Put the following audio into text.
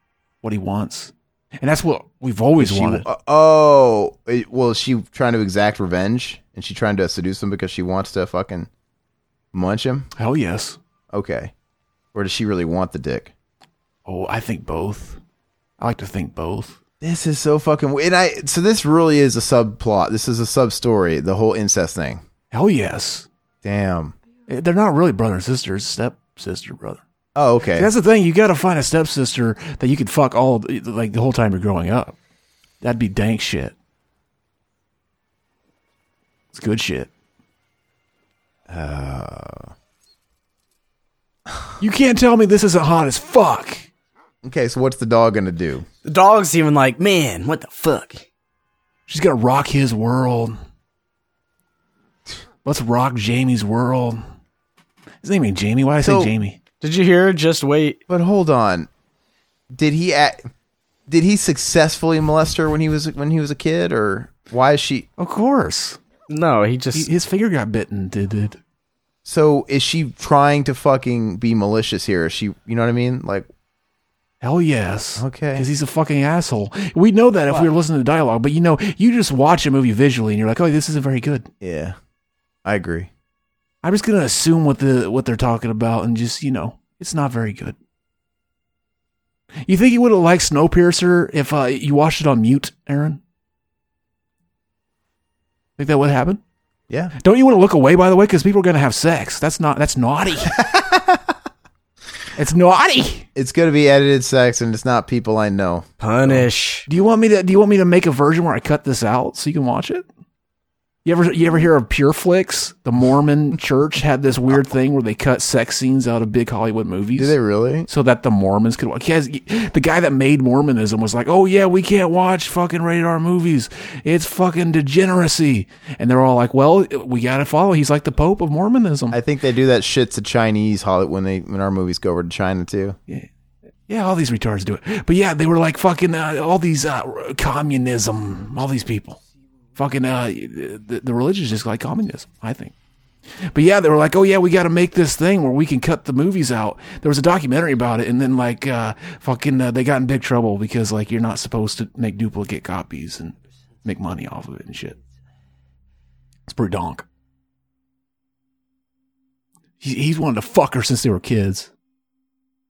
what he wants. And that's what we've always She, wanted. uh, oh, it- well, is she trying to exact revenge, and she trying to seduce him because she wants to fucking munch him. Hell yes. Okay, or does she really want the dick? Oh, I think both. I like to think both. This is so fucking. And I so this really is a subplot. This is a sub story. The whole incest thing. Hell yes. Damn. Eh, They're not really brother and sister, it's step sister, brother. Oh, okay. That's the thing. You got to find a stepsister that you could fuck all like the whole time you're growing up. That'd be dank shit. It's good shit. Uh, you can't tell me this isn't hot as fuck. okay. So what's the dog gonna do? the dog's even like, man, what the fuck? She's gonna rock his world. Let's rock Jamie's world. His name ain't Jamie. Why did I say So- Jamie? Did you hear? Just wait. But hold on. Did he act? Did he successfully molest her when he was when he was a kid, or why is she? Of course, No, he just He- his finger got bitten. Did it? So is she trying to fucking be malicious here? Is she, you know what I mean? Like, Hell yes. Okay. Because he's a fucking asshole. We know that if we were listening to dialogue, but you know, you just watch a movie visually and you're like, oh, this isn't very good. yeah, I agree. I'm just gonna assume what the what they're talking about and just you know, it's not very good. You think you would have liked Snowpiercer if uh, you watched it on mute, Aaron? Think that would happen? Yeah, Don't you want to look away, by the way, because people are gonna have sex. That's not that's naughty. it's naughty. it's gonna be edited sex, and it's not people I know. punish. Oh. Do you want me to do you want me to make a version where I cut this out so you can watch it? You ever you ever hear of Pure Flix? The Mormon church had this weird thing where they cut sex scenes out of big Hollywood movies. Do they really? so that the Mormons could watch. Yes, the guy that made Mormonism was like, "Oh yeah, we can't watch fucking rated R movies. It's fucking degeneracy." And they're all like, "Well, we gotta follow. He's like the Pope of Mormonism." I think they do that shit to Chinese Hollywood when they when our movies go over to China too. Yeah, all these retards do it. But yeah, they were like fucking uh, all these uh, communism, all these people. Fucking uh, the, the religion is just like communism, I think. But yeah, they were like, oh yeah, we got to make this thing where we can cut the movies out. There was a documentary about it, and then like uh, fucking uh, they got in big trouble because like you're not supposed to make duplicate copies and make money off of it and shit. It's pretty donk. He, he's wanted to fuck her since they were kids.